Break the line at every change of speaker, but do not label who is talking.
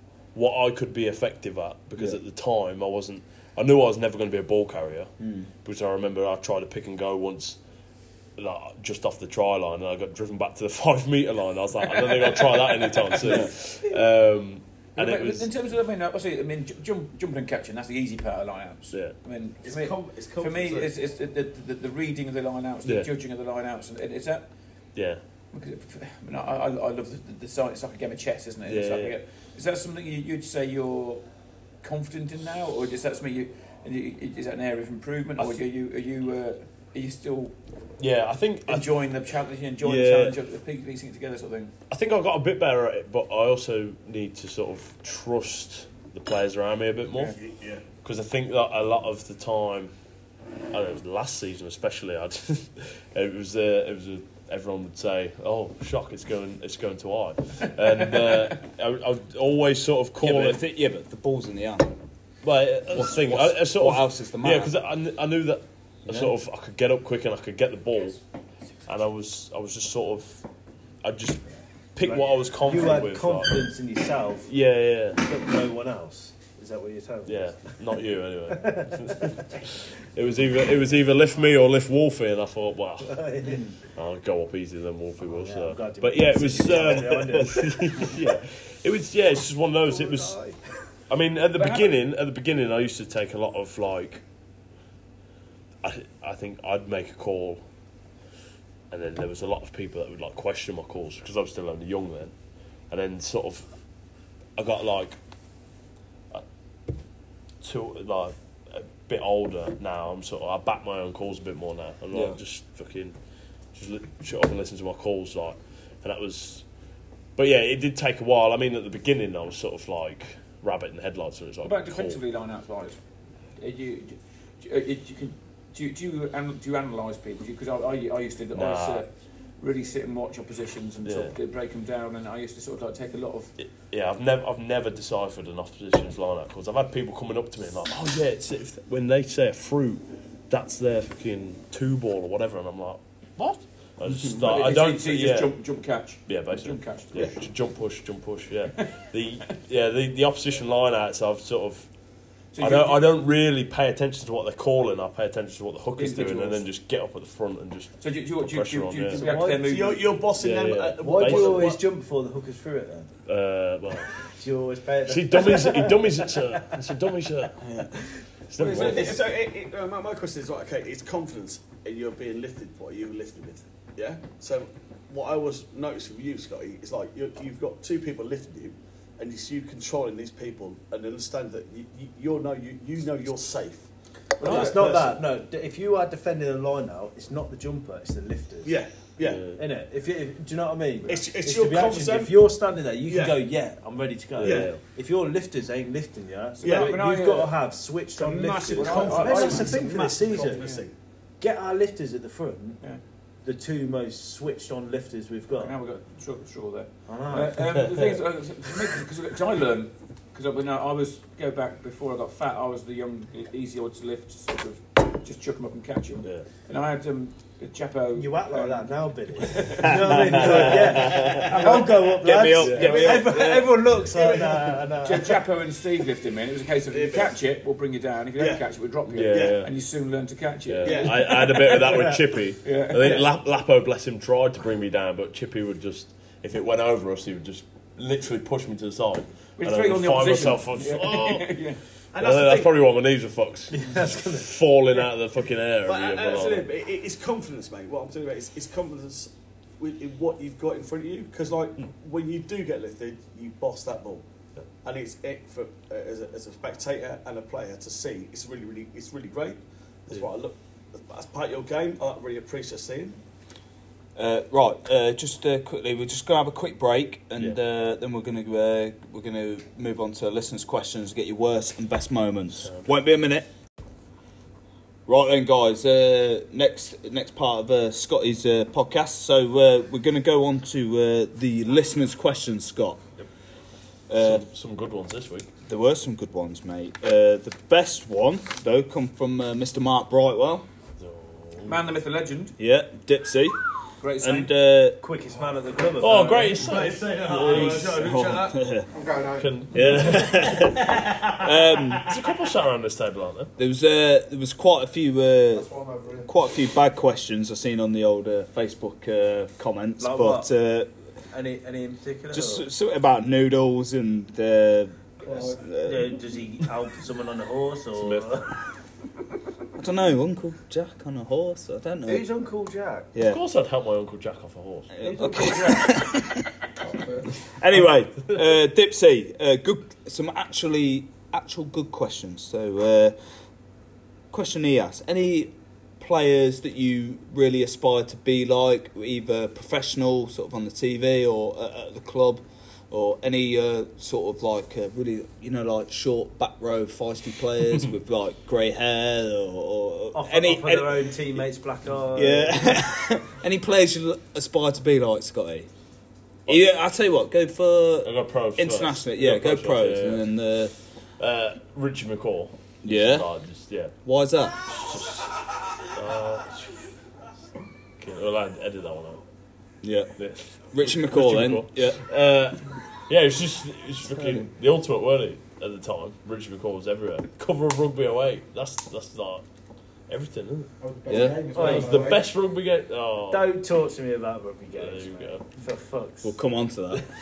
what I could be effective at because
Yeah.
at the time I wasn't I knew I was never going to be a ball carrier because I remember I tried to pick and go once like, just off the try line and I got driven back to the five metre line I was like I don't think I'll try that anytime soon um, and
But
it was
in terms of, I mean, obviously, I mean, ju- jump, jumping and catching, that's the easy part of line-outs.
Yeah.
I mean, for
It's
me,
com- it's
for me,
confidence.
it's, it's the, the, the, the reading of the line-outs, the
Yeah.
judging of the line-outs, and it- it's that,
yeah
because it, I, mean, I, I I love the, the, the science, it's like a game of chess, isn't it? It's
Yeah,
like a
yeah.
game- is that something you, you'd say you're confident in now, or is that something you, and you is that an area of improvement,
I
or
th-
are you, are you, uh, are you still
yeah I think I
enjoying the challenge, enjoying
Yeah.
the challenge of- of piecing it together sort of thing?
I think I got a bit better at it, but I also need to sort of trust the players around me a bit more
Yeah.
because I think that a lot of the time, I don't know, it was last season especially, I'd, it was uh, it was uh everyone would say, "Oh, shock! It's going, it's going to I," and uh, I, I'd always sort of call
yeah, but
it.
if it- yeah, but the ball's in the air.
But that's the thing, I, I sort
what
of,
else is the
Yeah,
matter?
because I, kn- I knew that I
Yeah.
sort of I could get up quick and I could get the ball, and I was I was just sort of I just picked what I was
You
confident
had
with. like-
confidence in yourself,
yeah, yeah, yeah.
but no one else. Is that what you're telling
yeah. Not you, anyway. it was either it was either lift me or lift Wolfie, and I thought, wow,
me?
I'll go up easier than Wolfie will.
Oh, yeah,
so.
I'm glad you
but yeah, it
mentioned
was.
it. Yeah, I
Um, yeah, it was. Yeah, it's just one of those. It was. I mean, at the
But how-
beginning, at the beginning, I used to take a lot of like. I I think I'd make a call, and then there was a lot of people that would like question my calls because I was still only young then, and then sort of, I got like. uh, Two like a bit older now. I'm sort of I back my own calls a bit more now. I'm like
Yeah.
just fucking just li- shut up and listen to my calls like, and that was but yeah, it did take a while. I mean, at the beginning, I was sort of like rabbit in the headlights, and it was like
What about
cool.
defensively line outs wise? Are you, do, you- uh, you can, do, you- do you an, do you analyse people? Because I, I, I used to I used
Nah.
to really sit and watch oppositions and sort of
Yeah.
break them down, and I used to sort of like take a lot of.
It- yeah, I've never, I've never deciphered an opposition's lineup because I've had people coming up to me and like, oh yeah, it's if when they say a fruit, that's their fucking two ball or whatever, and I'm like, what? I just start, I
It's
don't,
easy,
yeah.
just jump, jump catch.
Yeah,
Just
basically.
jump catch.
Yeah, j- jump push, jump push. Yeah, the yeah the, the opposition lineouts. I've sort of
So
I
you-
don't I don't really pay attention to what they're calling. I pay attention to what the hooker's doing, and
Individuals.
then just get up at the front and just
So do, you- do, you- do, you- do,
Pressure
you-
on,
do, you
yeah.
react to
So
their
why-
So you're,
movement?
you're bossing
Yeah,
them.
yeah.
At,
Why do you
Basically-
always jump before the hooker's through it then?
uh, well.
Do you always pay it?
See, dummies, he dummies it, sir. It's a dummy, sir. It's never
So,
worth it.
so it, it, uh, my, my question is right, okay, it's confidence and you're being lifted. What are you lifted with? Yeah? So, what I was noticing with you, Scotty, is like you you've got two people lifting you and it's you controlling these people and understand that you, you, you're know, you, you know you're safe.
No,
Another
it's not that.
person-
No, d- if you are defending the line out, it's not the jumper, it's the lifters.
Yeah, yeah.
In it, if, you- if do you know what I mean?
It's- it's
to
your
be actioned.
consent.
If you're standing there, you can
Yeah.
go, "Yeah, I'm ready to go."
Yeah.
If your lifters ain't lifting you, so
Yeah.
you-
When I,
you've
uh,
got to have switched on
Massive
lifters.
confidence.
That's the thing for this
Massive
season.
confidence thing.
Get our lifters at the front.
Yeah.
The two most switched on lifters we've got.
Now we've got struggle, struggle there.
I
Uh,
know.
um, the thing is, uh, because I learned, because when I, I was go back before I got fat, I was the young, easy odds lift, sort of just chuck them up and catch them.
Yeah.
And I had um, a Chapo.
You act
um,
like that now, Billy. you know what I mean? You're like, yeah, I'll go up,
Get me
lads.
up, get me up,
Everyone, everyone looks like, nah, nah.
Cha- Chapo and Steve lifted me, and it was a case of if you
Yeah.
catch it, we'll bring you down. If you don't
Yeah.
catch it, we'll drop you.
Yeah, yeah.
And you soon learn to catch
Yeah.
it.
Yeah.
I, I had a bit of that with Chippy.
Yeah.
I think Lap, Lapo, bless him, tried to bring me down, but Chippy would just, if it went over us, he would just literally push me to the side.
We're
and
three
I
on the
would find
opposition.
myself, I was,
Yeah.
oh.
yeah.
And
that's
that's,
the thing.
probably why my knees are fucked. Just falling out of the fucking air.
But
and
uh, that's
everything like
it, it- it's confidence, mate. What I'm talking about is, is confidence with, in what you've got in front of you. Because like when you do get lifted, you boss that ball. and it's it for as a, as a spectator and a player to see. It's really, really, it's really great. That's what I look. That's part of your game. I really appreciate seeing.
Uh, right, uh, just uh, quickly, we're just going to have a quick break, and uh, then we're going to uh, we're going to move on to listeners' questions. Get your worst and best moments. Won't be a minute. Right then, guys. Uh, next next part of uh, Scotty's uh, podcast. So uh, we're going to go on to uh, the listeners' questions, Scott. Uh,
some, some good ones this week.
there were some good ones, mate. Uh, the best one though come from uh, Mr. Mark Brightwell.
Man, the myth, the legend.
Yeah, Dipsy,
Great save.
and. Uh,
Quickest man at the club.
Oh,
Um,
great! It's so-
I'm going home.
Can,
um,
there's a couple sat around this table, aren't there?
There was uh, there was quite a few uh,
That's why I'm over here.
quite a few bad questions I've seen on the old uh, Facebook uh, comments,
Like
but
what?
uh,
Any, any in particular? or-
just something about noodles and uh,
Yeah, uh, does he help someone on a horse or?
I don't know Uncle Jack on a horse. I don't know.
Who's Uncle Jack?
yeah.
Of course, I'd help my uncle Jack off a horse.
Who's
Okay.
Uncle Jack?
Anyway, uh, Dipsy, uh, good some actually actual good questions. So, uh, question he asked: Any players that you really aspire to be like, either professional, sort of on the TV, or at, at the club, or any uh, sort of like uh, really, you know, like short back row feisty players with like grey hair or, or
Off,
any,
off of
any-
their own teammates' black eye.
yeah, any players you aspire to be like, Scotty. Yeah, I'll tell you what. Go for
I got pros. first.
Internationally, yeah,
I
go
got
pros,
first, yeah,
and then uh,
yeah. Uh, Richie McCaw.
yeah.
Oh, just yeah.
Why is that?
Okay, well, I edit that one out.
Yeah,
Yeah,
Richie McCaw
Richie
then.
McCaw.
Yeah,
uh, yeah it's just it's fucking the ultimate, weren't it? At the time, Richie McCaw was everywhere. Cover of rugby away. That's that's not everything. Isn't it?
That was the best
Yeah.
game as
Oh,
well,
it was
by
The
way.
best rugby game. Oh,
Don't talk to me about rugby
there
games.
you
mate.
go.
For fuck's
we'll come on to that.